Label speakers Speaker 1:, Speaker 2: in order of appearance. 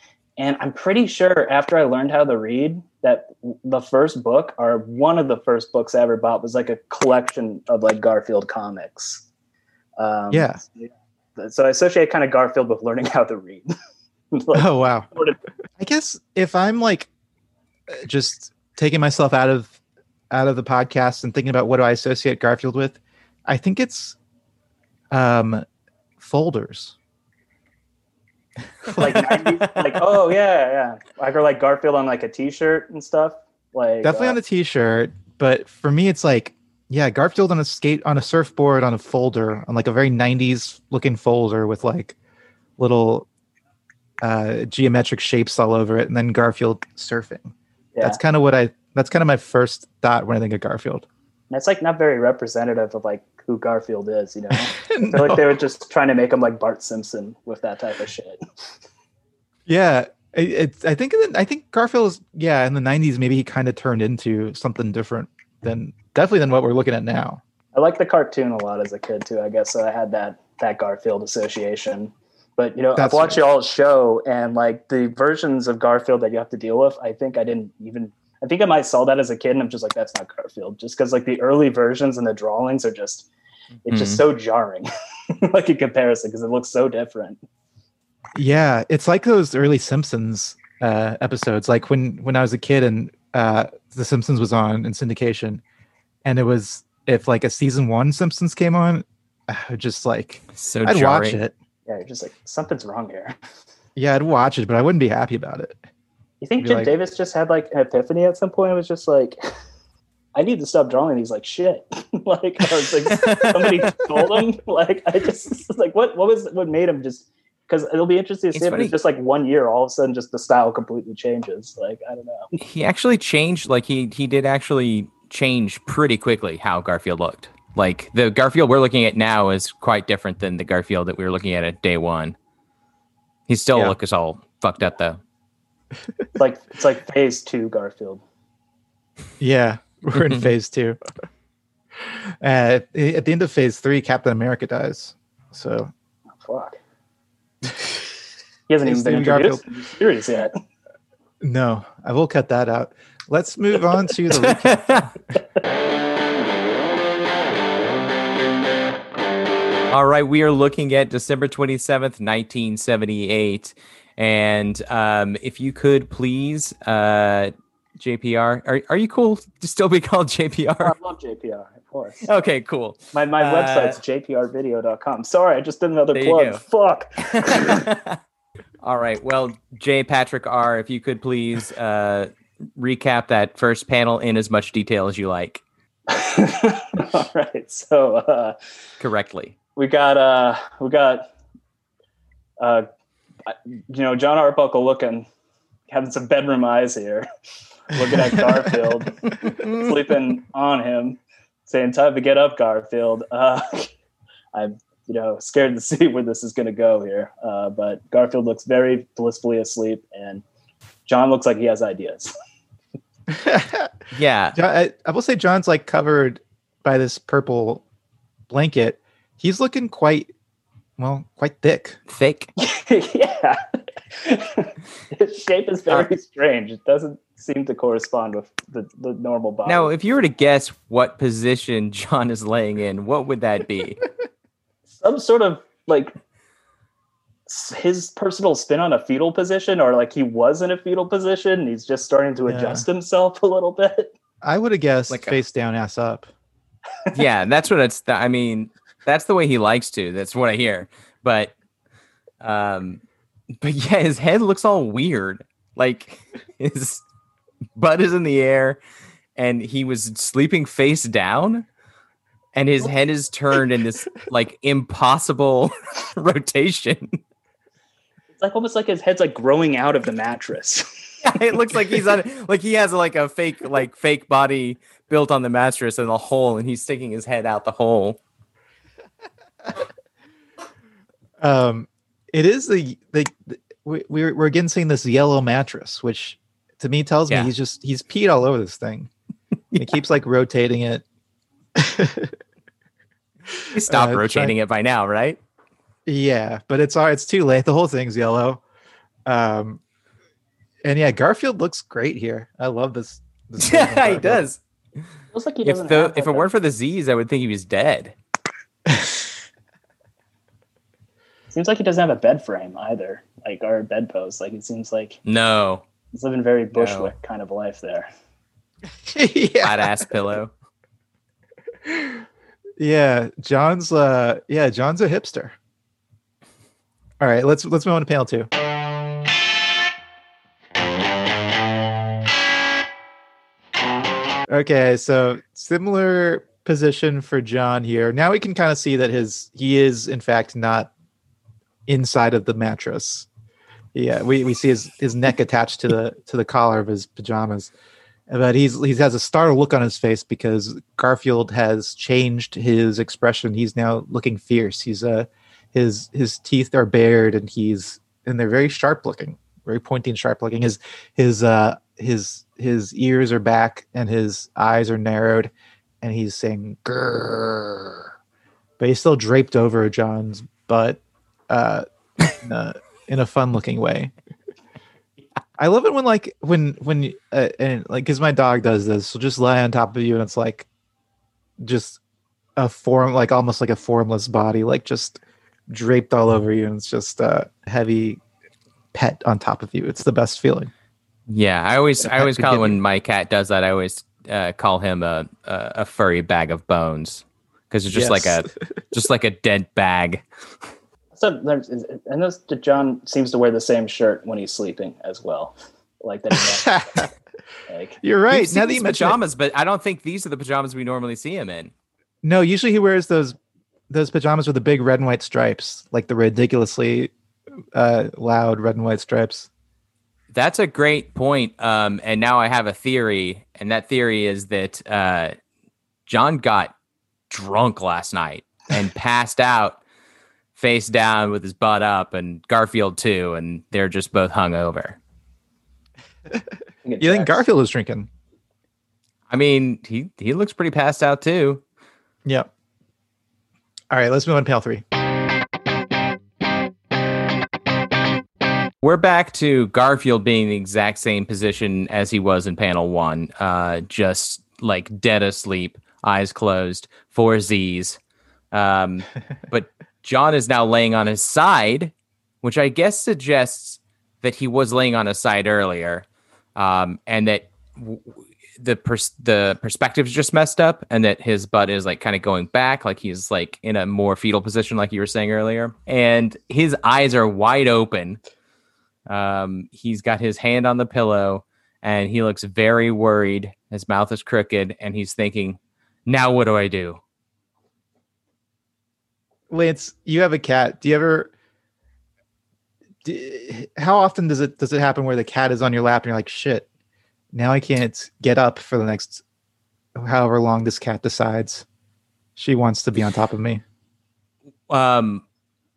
Speaker 1: And I'm pretty sure after I learned how to read, that the first book, or one of the first books I ever bought, was like a collection of like Garfield comics. Um,
Speaker 2: Yeah.
Speaker 1: So I associate kind of Garfield with learning how to read. Like,
Speaker 2: oh wow. I guess if I'm like just taking myself out of out of the podcast and thinking about what do I associate Garfield with, I think it's um folders.
Speaker 1: like 90s, like oh yeah, yeah. Like or like Garfield on like a T-shirt and stuff. Like
Speaker 2: Definitely
Speaker 1: uh,
Speaker 2: on a t-shirt, but for me it's like yeah, Garfield on a skate on a surfboard on a folder on like a very 90s looking folder with like little uh geometric shapes all over it and then Garfield surfing.
Speaker 1: yeah.
Speaker 2: That's kind of what I that's kind of my first thought when I think of Garfield.
Speaker 1: And it's like not very representative of like who Garfield is, you know. I feel
Speaker 2: No.
Speaker 1: like they were just trying to make him like Bart Simpson with that type of shit.
Speaker 2: Yeah, it's. I think. In the, I think Garfield is. Yeah, in the '90s, maybe he kind of turned into something different than definitely than what we're looking at now.
Speaker 1: I like the cartoon a lot as a kid too, I guess. So I had that that Garfield association. But you know,
Speaker 2: That's
Speaker 1: I've watched
Speaker 2: right.
Speaker 1: y'all's show and like the versions of Garfield that you have to deal with, I think I didn't even I think I might saw that as a kid and I'm just like, that's not Garfield. Just because like the early versions and the drawings are just it's just
Speaker 3: Mhm.
Speaker 1: so jarring, like in comparison, because it looks so different.
Speaker 2: Yeah, it's like those early Simpsons uh, episodes. Like when when I was a kid and uh, The Simpsons was on in syndication, and it was if like a season one Simpsons came on, I would just like
Speaker 3: So
Speaker 2: I'd
Speaker 3: jarring.
Speaker 2: watch it.
Speaker 1: Yeah, you're just like something's wrong here.
Speaker 2: Yeah, I'd watch it, but I wouldn't be happy about it.
Speaker 1: You think Jim
Speaker 2: like-
Speaker 1: Davis just had like an epiphany at some point? It was just like, I need to stop drawing these like shit. like, I was like, somebody told him. Like, I just like what what was what made him just because it'll be interesting to
Speaker 3: It's
Speaker 1: see if
Speaker 3: funny.
Speaker 1: it's just like one year, all of a sudden, just the style completely changes. Like, I don't know.
Speaker 3: he actually changed like he he did actually change pretty quickly how Garfield looked. Like the Garfield we're looking at now is quite different than the Garfield that we were looking at at day one. He still
Speaker 2: Yeah.
Speaker 3: looks all fucked up though.
Speaker 1: It's like it's like phase two Garfield.
Speaker 2: Yeah, we're in phase two. Uh, at the end of phase three, Captain America dies. So
Speaker 1: Oh, fuck. He hasn't even
Speaker 2: Stephen
Speaker 1: been introduced in the series yet.
Speaker 2: No, I will cut that out. Let's move on to the recap.
Speaker 3: All right, we are looking at December 27th, 1978. And um, if you could please, uh, JPR, are, are you cool to still be called JPR?
Speaker 1: I love JPR, of course.
Speaker 3: Okay, cool.
Speaker 1: My my
Speaker 3: Uh,
Speaker 1: website's jprvideo.com. Sorry, I just did another plug. Fuck.
Speaker 3: All right. Well, J. Patrick R., if you could please uh, recap that first panel in as much detail as you like
Speaker 1: All right. So uh,
Speaker 3: correctly.
Speaker 1: we got uh we got uh you know John Arbuckle looking having some bedroom eyes here, looking at Garfield, sleeping on him, saying time to get up, Garfield. Uh, I'm you know scared to see where this is going to go here, uh, but Garfield looks very blissfully asleep, and John looks like he has ideas.
Speaker 3: Yeah.
Speaker 2: John, I, I will say John's like covered by this purple blanket. He's looking quite well, quite thick.
Speaker 3: Thick.
Speaker 1: yeah. His shape is very strange. It doesn't seem to correspond with the, the normal body.
Speaker 3: Now, if you were to guess what position John is laying in, what would that be?
Speaker 1: Some sort of like his personal spin on a fetal position, or like he was in a fetal position. And he's just starting to
Speaker 2: Yeah.
Speaker 1: adjust himself a little bit.
Speaker 2: I would have guessed
Speaker 3: Like a-
Speaker 2: face down, ass up.
Speaker 3: yeah, that's what it's. I mean, that's the way he likes to. That's what I hear. But, um, but yeah, his head looks all weird. Like his butt is in the air, and he was sleeping face down, and his head is turned in this like impossible rotation.
Speaker 1: It's like almost like his head's like growing out of the mattress.
Speaker 3: it looks like he's on like he has like a fake like fake body built on the mattress and a hole, and he's sticking his head out the hole.
Speaker 2: Um, it is the the, the we, we're we're again seeing this yellow mattress, which to me tells
Speaker 3: Yeah.
Speaker 2: me he's just he's peed all over this thing. He keeps like rotating it.
Speaker 3: He stopped
Speaker 2: Uh,
Speaker 3: rotating it by now, right?
Speaker 2: Yeah, but it's all it's too late. The whole thing's yellow. Um, and yeah, Garfield looks great here. I love this. this
Speaker 3: yeah, he does.
Speaker 1: Looks like he
Speaker 3: If
Speaker 1: doesn't.
Speaker 3: the if it weren't for the Z's, I would think he was dead.
Speaker 1: seems like he doesn't have a bed frame either, like our a bedpost. Like it seems like
Speaker 3: No,
Speaker 1: he's living very bushwick kind of life there.
Speaker 2: yeah,
Speaker 3: flat ass pillow.
Speaker 2: yeah. John's uh, yeah, John's a hipster. All right, let's let's move on to panel two. Okay, so similar position for John here. Now we can kind of see that his he is in fact not inside of the mattress. Yeah, we, we see his, his neck attached to the to the collar of his pajamas. But he's he has a startled look on his face because Garfield has changed his expression. He's now looking fierce. He's uh his his teeth are bared and he's and they're very sharp looking, very pointy and sharp looking. His his uh his his ears are back and his eyes are narrowed and he's saying grrr. But he's still draped over John's butt uh a, in a fun looking way. I love it when like when when uh, and like because my dog does this. So just lie on top of you and it's like just a form like almost like a formless body like just draped all over you and it's just a heavy pet on top of you. It's the best feeling.
Speaker 3: Yeah, I always I always call it when my cat does that. I always uh, call him a, a a furry bag of bones because it's just like a just like a dead bag.
Speaker 1: So there's, I noticed that John seems to wear the same shirt when he's sleeping as well. Like that. like
Speaker 2: You're right.
Speaker 3: We've
Speaker 2: Now that
Speaker 3: his
Speaker 2: it-
Speaker 3: pajamas, but I don't think these are the pajamas we normally see him in.
Speaker 2: No, usually he wears those those pajamas with the big red and white stripes, like the ridiculously uh, loud red and white stripes.
Speaker 3: That's a great point. Um, and now I have a theory, and that theory is that uh, John got drunk last night and passed out face down with his butt up, and Garfield too, and they're just both hungover.
Speaker 2: You think Garfield was drinking?
Speaker 3: I mean, he he looks pretty passed out too.
Speaker 2: Yep. All right, let's move on to panel three.
Speaker 3: We're we're back to Garfield being the exact same position as he was in panel one, uh, just like dead asleep, eyes closed, four Z's. Um, but John is now laying on his side, which I guess suggests that he was laying on his side earlier, um, and that w- the pers- the perspective's just messed up, and that his butt is like kind of going back, like he's like in a more fetal position, like you were saying earlier, and his eyes are wide open. Um, he's got his hand on the pillow, and he looks very worried. His mouth is crooked, and he's thinking, "Now what do I do?"
Speaker 2: Lance, you have a cat. Do you ever? Do, how often does it does it happen where the cat is on your lap and you're like, shit, now I can't get up for the next however long this cat decides she wants to be on top of me.
Speaker 3: Um,